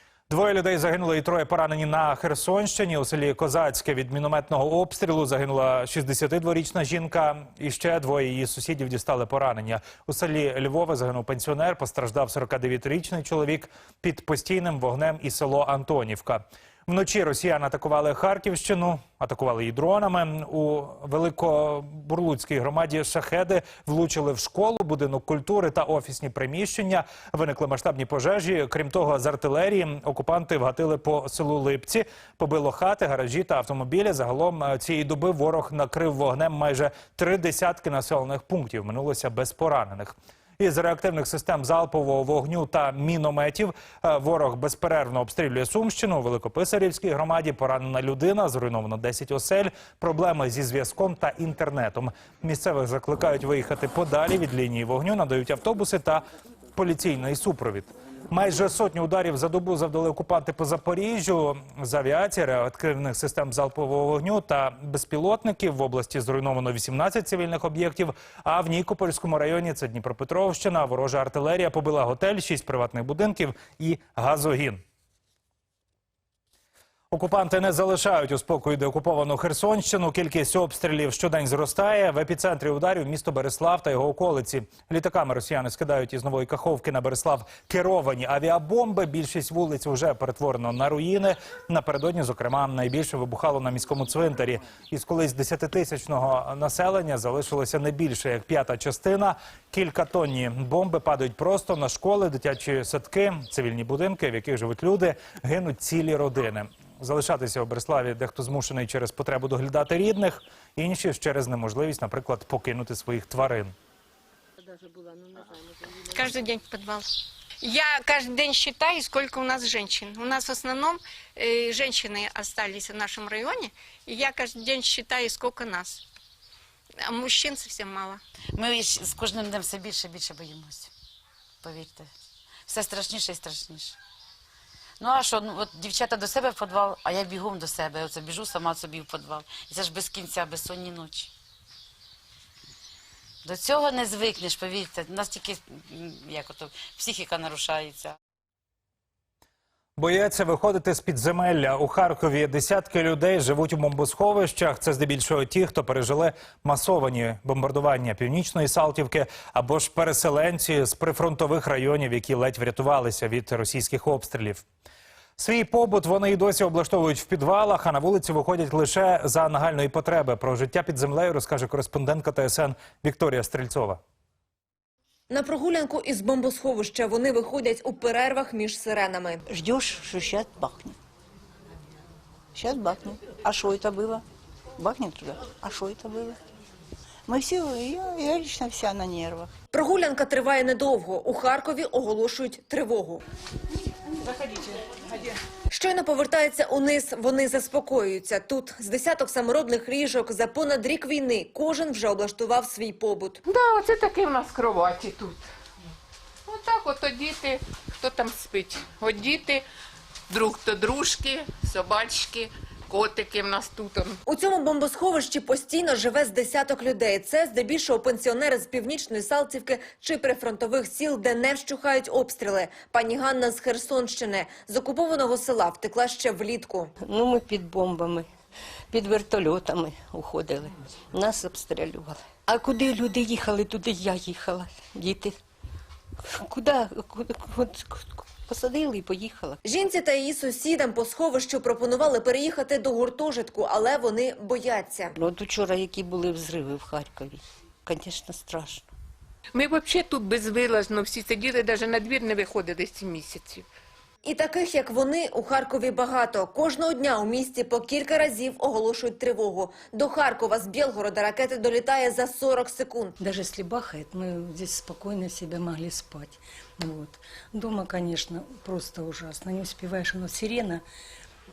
Двоє людей загинули і троє поранені на Херсонщині. У селі Козацьке від мінометного обстрілу загинула 62-річна жінка. І ще двоє її сусідів дістали поранення. У селі Львове загинув пенсіонер, постраждав 49-річний чоловік під постійним вогнем і село Антонівка. Вночі росіяни атакували Харківщину, атакували її дронами. У Великобурлуцькій громаді шахеди влучили в школу, будинок культури та офісні приміщення. Виникли масштабні пожежі. Крім того, з артилерії окупанти вгатили по селу Липці, побило хати, гаражі та автомобілі. Загалом е, цієї доби ворог накрив вогнем майже три десятки населених пунктів. Минулося без поранених. Із реактивних систем залпового вогню та мінометів е, ворог безперервно обстрілює Сумщину. У Великописарівській громаді поранена людина, зруйновано 10 осель, проблеми зі зв'язком та інтернетом. Місцевих закликають виїхати подалі від лінії вогню, надають автобуси та поліційний супровід. Майже сотню ударів за добу завдали окупанти по Запоріжжю з авіації, реактивних систем залпового вогню та безпілотників. В області зруйновано 18 цивільних об'єктів. А в Нікопольському районі це Дніпропетровщина. Ворожа артилерія побила готель, 6 приватних будинків і газогін. Окупанти не залишають у спокої деокуповану Херсонщину. Кількість обстрілів щодень зростає. В епіцентрі ударів місто Береслав та його околиці. Літаками росіяни скидають із нової каховки на Береслав керовані авіабомби. Більшість вулиць вже перетворено на руїни. Напередодні, зокрема, найбільше вибухало на міському цвинтарі. Із колись десятитисячного населення залишилося не більше як п'ята частина. Кількатонні бомби падають просто на школи, дитячі садки, цивільні будинки, в яких живуть люди. Гинуть цілі родини залишатися у Береславі, дехто змушений через потребу доглядати рідних, інші через неможливість, наприклад, покинути своїх тварин. Кожен день в підвал. Я кожен день вважаю, сколько у нас женщин. У нас в основному жінки э, женщины в нашому районі, і я кожен день вважаю, сколько нас. А мужчин совсем мало. Ми з кожним днем все більше і більше боїмося. Повірте, все страшніше і страшніше. Ну а що, ну от дівчата до себе в підвал, а я бігом до себе. Оце біжу сама собі в підвал. І це ж без кінця, безсонні ночі. До цього не звикнеш, повірте. У нас тільки як ото, психіка нарушається. Бояться виходити з підземелля. У Харкові десятки людей живуть у бомбосховищах. Це здебільшого ті, хто пережили масовані бомбардування північної Салтівки або ж переселенці з прифронтових районів, які ледь врятувалися від російських обстрілів. Свій побут вони і досі облаштовують в підвалах, а на вулиці виходять лише за нагальної потреби. Про життя під землею розкаже кореспондентка ТСН Вікторія Стрільцова. На прогулянку із бомбосховища вони виходять у перервах між сиренами. Ждеш, що зараз бахне. Зараз бахне. А що це було? Бахне туди. А що це було? Ми всі я, я лично вся на нервах. Прогулянка триває недовго. У Харкові оголошують тривогу. Заходіть. Щойно повертається униз, вони заспокоюються. Тут з десяток саморобних ліжок за понад рік війни кожен вже облаштував свій побут. Да, оце таке в нас кроваті тут. Отак от діти, хто там спить. От діти, друг то дружки, собачки, котики в нас тут. У цьому бомбосховищі постійно живе з десяток людей. Це здебільшого пенсіонери з північної Салтівки чи прифронтових сіл, де не вщухають обстріли. Пані Ганна з Херсонщини з окупованого села втекла ще влітку. Ну, ми під бомбами, під вертольотами уходили. Нас обстрілювали. А куди люди їхали, туди я їхала. Діти. Куди? Куди? От Посадили і поїхала. Жінці та її сусідам по сховищу пропонували переїхати до гуртожитку, але вони бояться. Ну, От вчора, які були взриви в Харкові. Звісно, страшно. Ми взагалі тут безвилазно всі сиділи, навіть на двір не виходили сім місяців. І таких, як вони, у Харкові багато. Кожного дня у місті по кілька разів оголошують тривогу. До Харкова з Білгорода ракети долітає за 40 секунд. Даже если бахает, мы здесь спокойно себе могли спать. Вот. Дома, конечно, просто ужасно. Не успеваешь, но сирена,